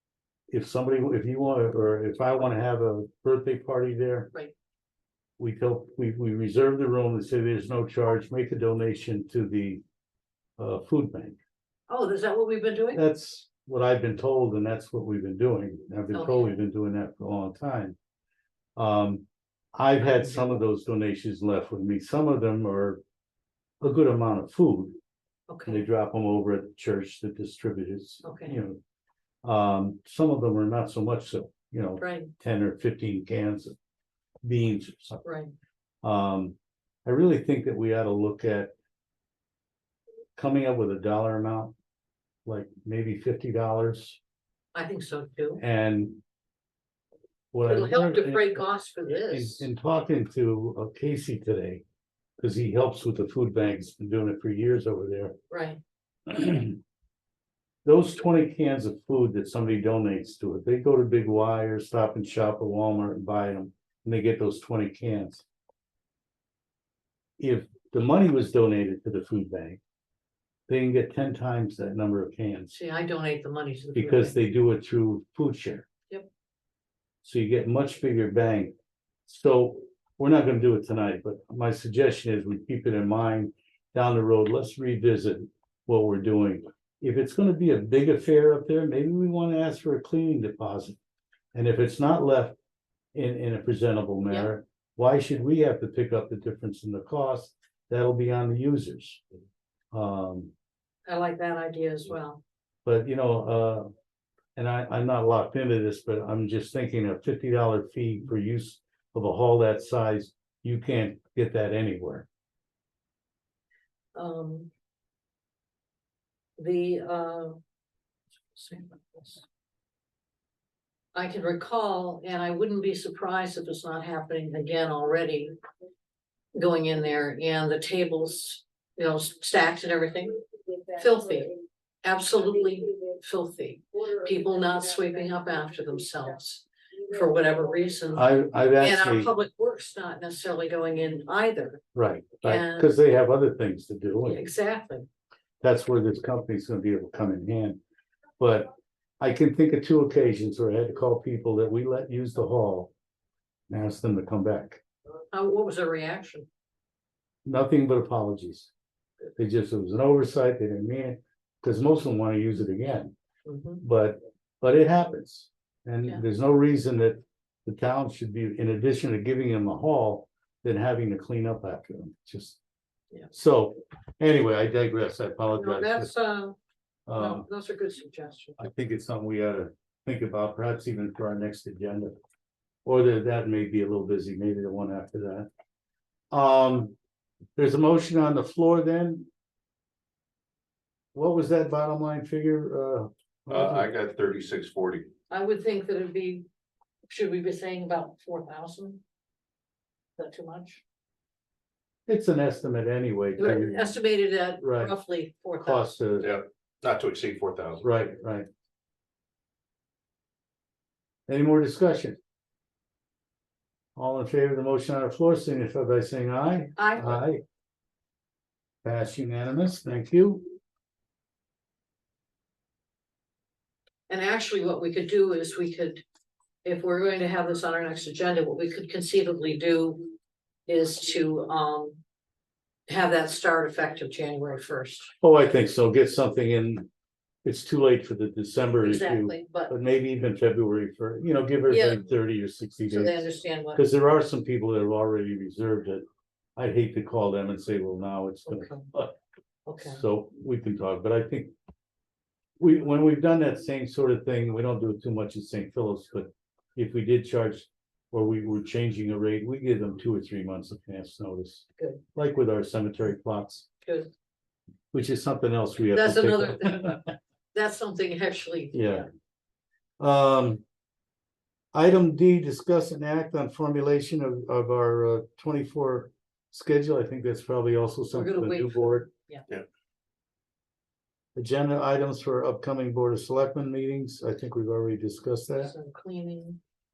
If somebody, if you want, to or if I wanna have a birthday party there. Right. We tell, we, we reserve the room and say there's no charge, make a donation to the. Uh, food bank. Oh, is that what we've been doing? That's what I've been told and that's what we've been doing. I've been told Okay. we've been doing that for a long time. Um, I've had some of those donations left with me. Some of them are. A good amount of food. and They Okay, drop them over at the church that distributes okay, you know. Um, some of them are not so much so, you know, right, ten or fifteen cans of beans or something. right, Um, I really think that we ought to look at. Coming up with a dollar amount, like maybe fifty dollars I think so too. and. what I It'll help to learned- break costs for in, this. in talking to uh, Casey today, because he helps with the food banks, been doing it for years over there. Right, Those twenty cans of food that somebody donates to it, they go to Big Y or Stop and Shop or Walmart and buy them, and they get those twenty cans. If the money was donated to the food bank, they can get ten times that number of cans, see, I donate the money to the. food because bank. they do it through food share. Yep. So you get much bigger bang. So we're not gonna do it tonight, but my suggestion is we keep it in mind down the road, let's revisit what we're doing. If it's gonna be a big affair up there, maybe we wanna ask for a cleaning deposit. And if it's not left in, in a presentable manner, why should we have to pick up the difference in the cost? That'll be on the users. Um, I like that idea as well. but you know, uh. And I, I'm not locked into this, but I'm just thinking a fifty dollar fee for use of a hall that size, you can't get that anywhere. Um. The, uh. say about this. I can recall, and I wouldn't be surprised if it's not happening again already. Going in there and the tables, you know, stacks and everything, filthy, absolutely filthy. People not sweeping up after themselves for whatever reason. I, I've And our actually, public works not necessarily going in either, right, right, and- cause they have other things to do, and exactly. that's where this company's gonna be able to come in hand. But I can think of two occasions where I had to call people that we let use the hall. And ask them to come back, How, Uh, what was their reaction? nothing but apologies. They just, it was an oversight, they didn't mean it, cause most of them wanna use it again. Mhm. But, but it happens. Yeah. And there's no reason that the town should be, in addition to giving them a haul, than having to clean up after them, just. Yeah. So, anyway, I digress, I No, apologize. that's, uh, Um, no, those are good suggestions. I think it's something we ought to think about, perhaps even for our next agenda. Or that, that may be a little busy, maybe the one after that. Um, there's a motion on the floor then. What was that bottom line figure, uh? Uh, I got thirty-six forty. I would think that it'd be, should we be saying about four thousand? Is that too much? It's an estimate anyway, to Estimated at Right. roughly four thousand. cost to, Yeah. Not to exceed four thousand. right, right. Any more discussion? All in favor of the motion on the floor, signify by saying aye. I, Aye. Pass unanimous, thank you. and actually what we could do is we could, if we're going to have this on our next agenda, what we could conceivably do is to, um, have that start effective January first. Oh, I think so, get something in, it's too late for the December issue, Exactly, but but maybe even February for, you know, give her Yeah. like thirty or sixty so they days. understand what. Because there are some people that have already reserved it. I'd hate to call them and say, well, now it's gonna Okay. but- Okay, So we can talk, but I think. We, when we've done that same sort of thing, we don't do it too much at St. Philip's, but if we did charge. Or we were changing a rate, we give them two or three months of advance notice. Good. Like with our cemetery plots, good. which is something else we have. to That's pick another up. thing. That's something actually. Yeah. Um. Item D, discuss and act on formulation of, of our uh, twenty-four schedule. I think that's probably also We're something gonna the new wait. board. Yeah. Yeah. Agenda items for upcoming Board of Selectmen meetings. I think we've already discussed that. Some cleaning.